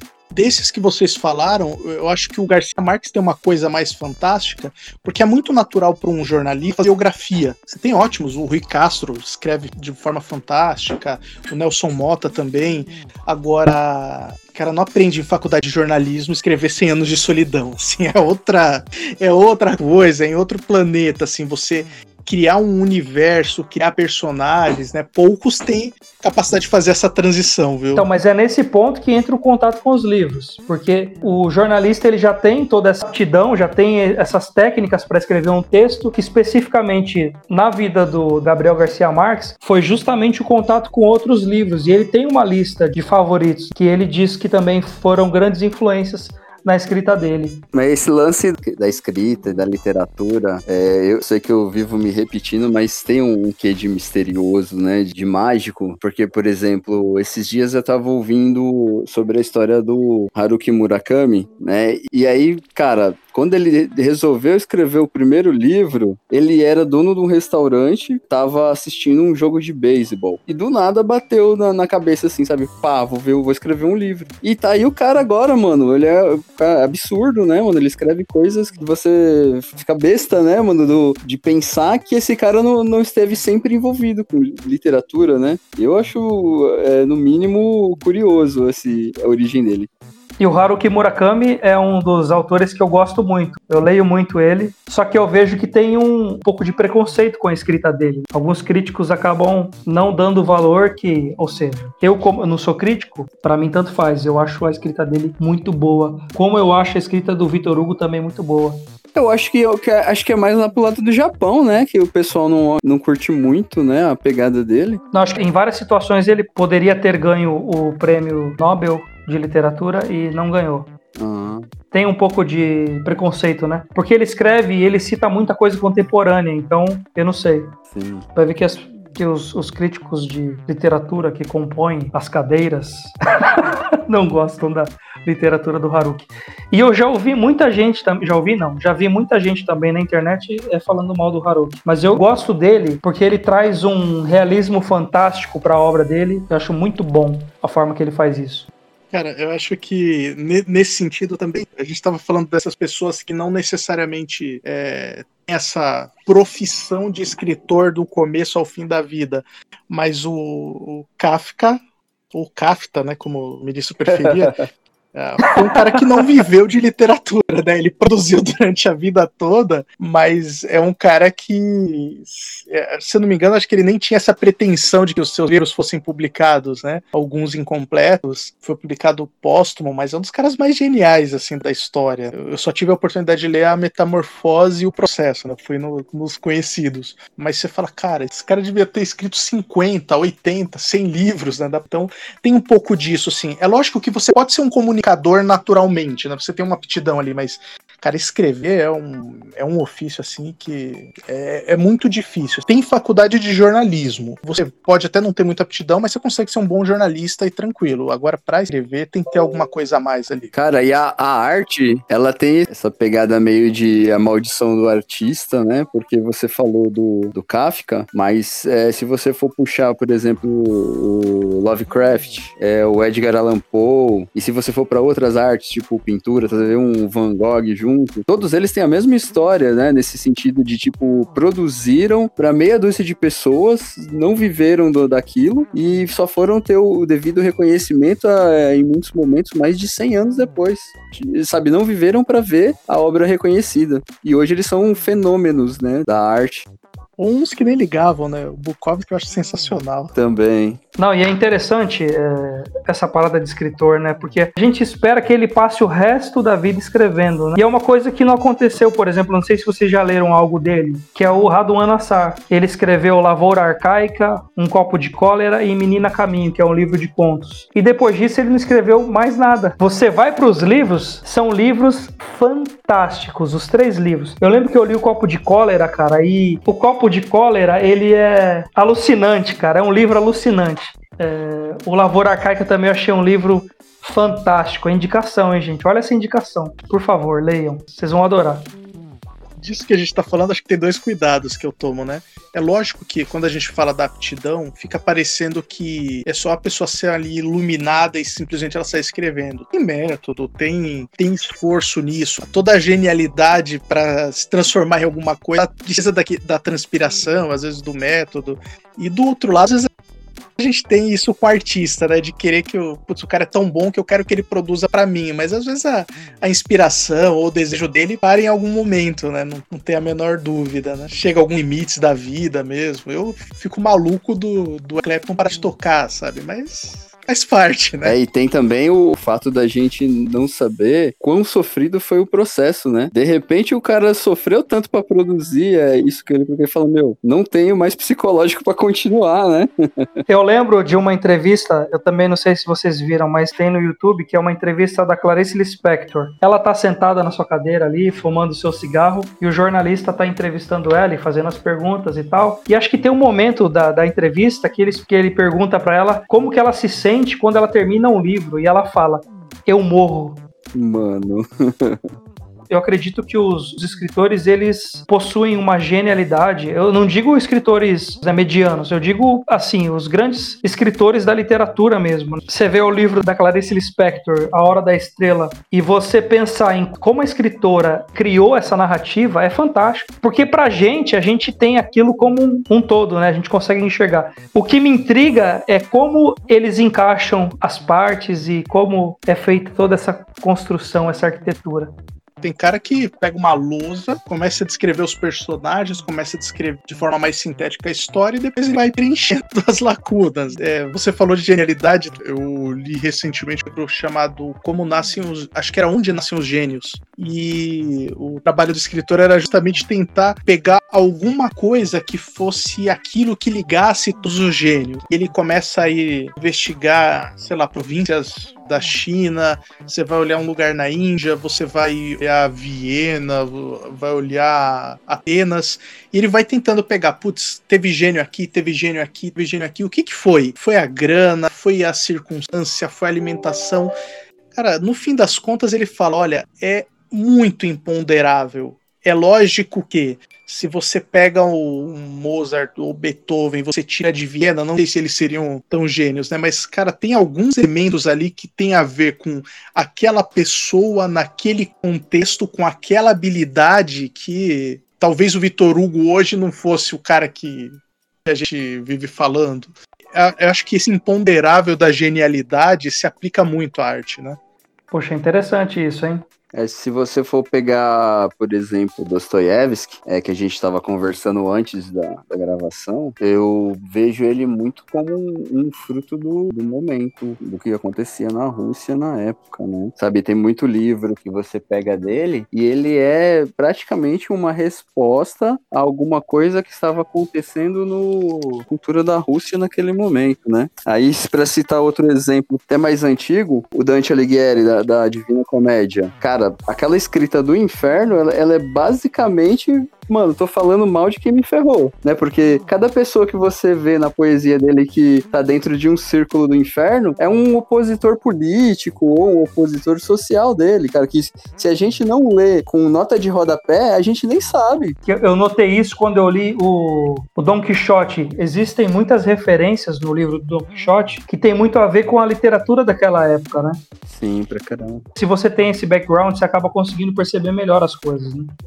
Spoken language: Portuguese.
desses que vocês falaram, eu acho que o Garcia Marques tem uma coisa mais fantástica, porque é muito natural para um jornalista fazer biografia. Você tem ótimos, o Rui Castro escreve de forma fantástica, o Nelson Mota também. Agora, cara, não aprende em faculdade de jornalismo escrever 100 anos de solidão, assim, é outra é outra coisa, é em outro planeta, assim, você criar um universo, criar personagens, né? Poucos têm capacidade de fazer essa transição, viu? Então, mas é nesse ponto que entra o contato com os livros, porque o jornalista ele já tem toda essa aptidão, já tem essas técnicas para escrever um texto que especificamente na vida do Gabriel Garcia Marques foi justamente o contato com outros livros e ele tem uma lista de favoritos que ele diz que também foram grandes influências na escrita dele. Mas esse lance da escrita e da literatura, é, eu sei que eu vivo me repetindo, mas tem um quê de misterioso, né? De mágico. Porque, por exemplo, esses dias eu tava ouvindo sobre a história do Haruki Murakami, né? E aí, cara, quando ele resolveu escrever o primeiro livro, ele era dono de um restaurante, tava assistindo um jogo de beisebol. E do nada bateu na, na, cabeça assim, sabe? Pá, vou, ver, vou escrever um livro. E tá aí o cara agora, mano. Ele é, é absurdo, né, mano? Ele escreve coisas que você fica besta, né, mano? Do, de pensar que esse cara não, não esteve sempre envolvido com literatura, né? Eu acho, é, no mínimo, curioso esse, a origem dele. E o Haruki Murakami é um dos autores que eu gosto muito. Eu leio muito ele, só que eu vejo que tem um pouco de preconceito com a escrita dele. Alguns críticos acabam não dando valor que, ou seja, eu como eu não sou crítico, para mim tanto faz. Eu acho a escrita dele muito boa, como eu acho a escrita do Vitor Hugo também muito boa. Eu acho que, eu, que acho que é mais pro lado do Japão, né? Que o pessoal não, não curte muito, né? A pegada dele. Não, acho que em várias situações ele poderia ter ganho o prêmio Nobel de literatura e não ganhou. Uhum. Tem um pouco de preconceito, né? Porque ele escreve e ele cita muita coisa contemporânea, então eu não sei. Sim. Vai ver que, as, que os, os críticos de literatura que compõem as cadeiras não gostam da literatura do Haruki. E eu já ouvi muita gente, já ouvi não, já vi muita gente também na internet é, falando mal do Haruki. Mas eu gosto dele porque ele traz um realismo fantástico para a obra dele. Eu acho muito bom a forma que ele faz isso. Cara, eu acho que nesse sentido também, a gente estava falando dessas pessoas que não necessariamente é, têm essa profissão de escritor do começo ao fim da vida, mas o, o Kafka, ou Kafta, né, como me disse preferia, É, um cara que não viveu de literatura, né? Ele produziu durante a vida toda, mas é um cara que, é, se eu não me engano, acho que ele nem tinha essa pretensão de que os seus livros fossem publicados, né? Alguns incompletos. Foi publicado póstumo, mas é um dos caras mais geniais, assim, da história. Eu só tive a oportunidade de ler a Metamorfose e o Processo, né? Fui no, nos conhecidos. Mas você fala, cara, esse cara devia ter escrito 50, 80, 100 livros, né? Então tem um pouco disso, assim. É lógico que você pode ser um comunicador comunicador naturalmente, né? Você tem uma aptidão ali, mas, Cara, escrever é um, é um ofício assim que é, é muito difícil. Tem faculdade de jornalismo. Você pode até não ter muita aptidão, mas você consegue ser um bom jornalista e tranquilo. Agora, para escrever, tem que ter alguma coisa a mais ali. Cara, e a, a arte, ela tem essa pegada meio de a maldição do artista, né? Porque você falou do, do Kafka, mas é, se você for puxar, por exemplo, o Lovecraft, é, o Edgar Allan Poe, e se você for para outras artes, tipo pintura, tá vendo um Van Gogh junto, todos eles têm a mesma história, né? Nesse sentido de, tipo, produziram para meia dúzia de pessoas, não viveram do, daquilo e só foram ter o devido reconhecimento a, em muitos momentos mais de 100 anos depois. Sabe, não viveram para ver a obra reconhecida. E hoje eles são fenômenos, né, da arte. Uns que nem ligavam, né? O Bukowski eu acho sensacional. Também. Não, e é interessante é, essa parada de escritor, né? Porque a gente espera que ele passe o resto da vida escrevendo. Né? E é uma coisa que não aconteceu, por exemplo, não sei se vocês já leram algo dele, que é o Raduan Assar. Ele escreveu Lavoura Arcaica, Um Copo de Cólera e Menina Caminho, que é um livro de contos. E depois disso ele não escreveu mais nada. Você vai para os livros, são livros fantásticos, os três livros. Eu lembro que eu li o Copo de Cólera, cara, e o Copo de Cólera, ele é alucinante, cara, é um livro alucinante. É, o Lavoura Arcaica também eu achei um livro fantástico. A indicação, hein, gente? Olha essa indicação. Por favor, leiam. Vocês vão adorar. Disso que a gente está falando, acho que tem dois cuidados que eu tomo, né? É lógico que quando a gente fala da aptidão, fica parecendo que é só a pessoa ser ali iluminada e simplesmente ela sair escrevendo. Tem método, tem, tem esforço nisso. Toda a genialidade para se transformar em alguma coisa precisa da, da transpiração, às vezes do método. E do outro lado, às vezes a gente tem isso com o artista, né? De querer que o, putz, o cara é tão bom que eu quero que ele produza para mim. Mas às vezes a, a, inspiração ou o desejo dele para em algum momento, né? Não, não tem a menor dúvida, né? Chega algum limites da vida mesmo. Eu fico maluco do, do Clapton para de tocar, sabe? Mas faz parte, né? É, e tem também o fato da gente não saber quão sofrido foi o processo, né? De repente o cara sofreu tanto para produzir, é isso que ele, porque ele fala, meu, não tenho mais psicológico para continuar, né? eu lembro de uma entrevista, eu também não sei se vocês viram, mas tem no YouTube, que é uma entrevista da Clarice Lispector. Ela tá sentada na sua cadeira ali, fumando seu cigarro, e o jornalista tá entrevistando ela e fazendo as perguntas e tal. E acho que tem um momento da, da entrevista que ele, que ele pergunta para ela como que ela se sente sente quando ela termina um livro e ela fala: Eu morro. Mano. eu acredito que os, os, escritores eles possuem uma genialidade. Eu não digo escritores né, medianos, eu digo assim, os grandes escritores da literatura mesmo. Você vê o livro da Clarice Lispector, A Hora da Estrela, e você pensar em como a escritora criou essa narrativa é fantástico. Porque pra gente, a gente tem aquilo como um, um todo, né? A gente consegue enxergar. O que me intriga é como eles encaixam as partes e como é feita toda essa construção, essa arquitetura. Tem cara que pega uma lousa, começa a descrever os personagens, começa a descrever de forma mais sintética a história e depois ele vai preenchendo as lacunas. É, você falou de genialidade, eu li recentemente um livro chamado Como Nascem os. Acho que era Onde Nascem os Gênios. E o trabalho do escritor era justamente tentar pegar alguma coisa que fosse aquilo que ligasse todos os gênios. Ele começa a ir investigar, sei lá, províncias da China, você vai olhar um lugar na Índia, você vai olhar Viena, vai olhar Atenas, e ele vai tentando pegar, putz, teve gênio aqui, teve gênio aqui, teve gênio aqui. O que que foi? Foi a grana, foi a circunstância, foi a alimentação. Cara, no fim das contas ele fala, olha, é muito imponderável. É lógico que se você pega o Mozart ou Beethoven, você tira de Viena, não sei se eles seriam tão gênios, né? Mas, cara, tem alguns elementos ali que tem a ver com aquela pessoa naquele contexto, com aquela habilidade que talvez o Vitor Hugo hoje não fosse o cara que a gente vive falando. Eu acho que esse imponderável da genialidade se aplica muito à arte, né? Poxa, interessante isso, hein? É, se você for pegar, por exemplo, Dostoiévski, é, que a gente estava conversando antes da, da, gravação, eu vejo ele muito como um, um fruto do, do, momento, do que acontecia na Rússia na época, né? Sabe, tem muito livro que você pega dele e ele é praticamente uma resposta a alguma coisa que estava acontecendo no cultura da Rússia naquele momento, né? Aí, para citar outro exemplo até mais antigo, o Dante Alighieri, da, da Divina comédia. Cara, aquela escrita do inferno, ela, ela é basicamente mano, tô falando mal de quem me ferrou, né? Porque cada pessoa que você vê na poesia dele que tá dentro de um círculo do inferno é um opositor político ou um opositor social dele, cara. Que se a gente não lê com nota de rodapé, a gente nem sabe. Eu notei isso quando eu li o, o Don Quixote. Existem muitas referências no livro do Don Quixote que tem muito a ver com a literatura daquela época, né? Sim, pra caramba. Se você tem esse background, você acaba conseguindo perceber melhor as coisas, né?